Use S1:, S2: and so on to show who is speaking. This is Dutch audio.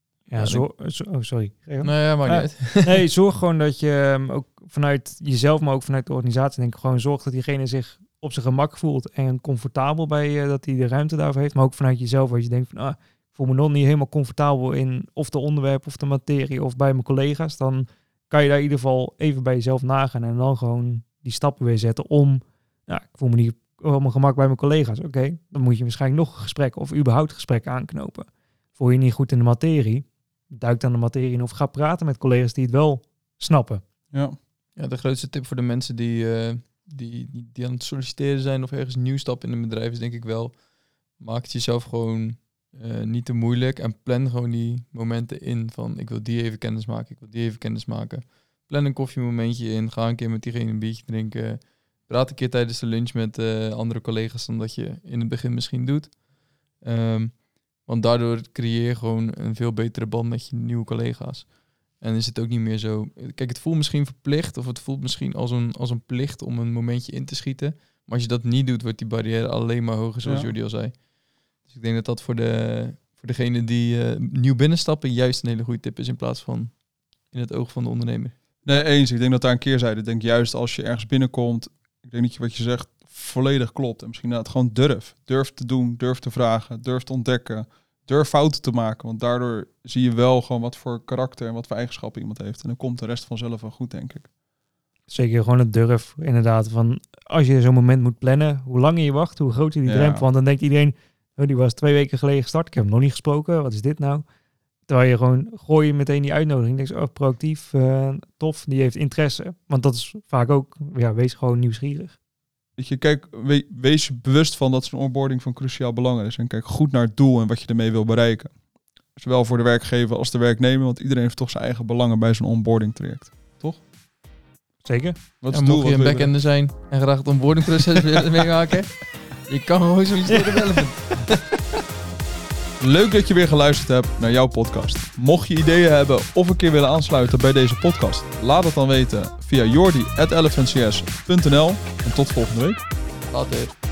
S1: Ja,
S2: Ja,
S1: zo, zo- oh, sorry. Je.
S2: Nou ja, maar
S1: Ja.
S2: niet uit.
S1: Nee, zorg gewoon dat je ehm, ook vanuit jezelf, maar ook vanuit de organisatie, denk ik, gewoon zorg dat diegene zich op zijn gemak voelt en comfortabel bij eh, dat hij de ruimte daarvoor heeft. Maar ook vanuit jezelf, als je denkt van, ah, ik voel me nog niet helemaal comfortabel in of de onderwerp of de materie of bij mijn collega's, dan kan je daar in ieder geval even bij jezelf nagaan en dan gewoon die stappen weer zetten om, nou, ik voel me niet op mijn gemak bij mijn collega's. Oké, dan moet je waarschijnlijk nog een gesprek of überhaupt gesprek aanknopen. Voel je niet goed in de materie, duik dan de materie in of ga praten met collega's die het wel snappen.
S3: Ja,
S2: Ja, de grootste tip voor de mensen die, eh, die, die, die aan het solliciteren zijn of ergens nieuw stappen in een bedrijf is denk ik wel, maak het jezelf gewoon eh, niet te moeilijk en plan gewoon die momenten in van ik wil die even kennis maken, ik wil die even kennis maken. Plan een koffiemomentje in, ga een keer met diegene een biertje drinken. Praat een keer tijdens de lunch met eh, andere collega's dan dat je in het begin misschien doet. Ehm, want daardoor creëer je gewoon een veel betere band met je nieuwe collega's. En is het ook niet meer zo. Kijk, het voelt misschien verplicht of het voelt misschien als een, als een plicht om een momentje in te schieten. Maar als je dat niet doet, wordt die barrière alleen maar hoger, zoals
S3: Ja.
S2: Jordi al zei. Dus ik denk dat dat voor, de, voor degene die eh, nieuw binnenstappen juist een hele goede tip is in plaats van in het oog van de ondernemer.
S3: Nee, eens. Ik denk dat daar een keerzijde. Ik denk juist als je ergens binnenkomt, ik denk dat je wat je zegt volledig klopt. En misschien inderdaad gewoon durf. Durf te doen, durf te vragen, durf te ontdekken, durf fouten te maken. Want daardoor zie je wel gewoon wat voor karakter en wat voor eigenschappen iemand heeft. En dan komt de rest vanzelf wel goed, denk ik.
S1: Zeker gewoon het durf, inderdaad. Van als je zo'n moment moet plannen, hoe langer je wacht, hoe groter die
S3: Ja.
S1: drempel. Want dan denkt iedereen, oh, die was twee weken geleden gestart. Ik heb hem nog niet gesproken. Wat is dit nou? Terwijl je gewoon, gooi je meteen die uitnodiging. Denk je, oh, proactief, eh, tof, die heeft interesse. Want dat is vaak ook, ja, wees gewoon nieuwsgierig.
S3: Weet je, kijk, we- wees je bewust van dat zo'n onboarding van cruciaal belang is. En kijk goed naar het doel en wat je ermee wil bereiken. Zowel voor de werkgever als de werknemer, want iedereen heeft toch zijn eigen belangen bij zo'n onboarding traject.
S1: Zeker.
S3: Wat is
S2: En
S3: het doel?
S2: mocht je een backender zijn en graag het onboardingproces willen meemaken, je kan gewoon solliciteren Elephant.
S3: Leuk dat je weer geluisterd hebt naar jouw podcast. Mocht je ideeën hebben of een keer willen aansluiten bij deze podcast, laat het dan weten via jordi.elephantcs.nl. En tot volgende week.
S2: Later.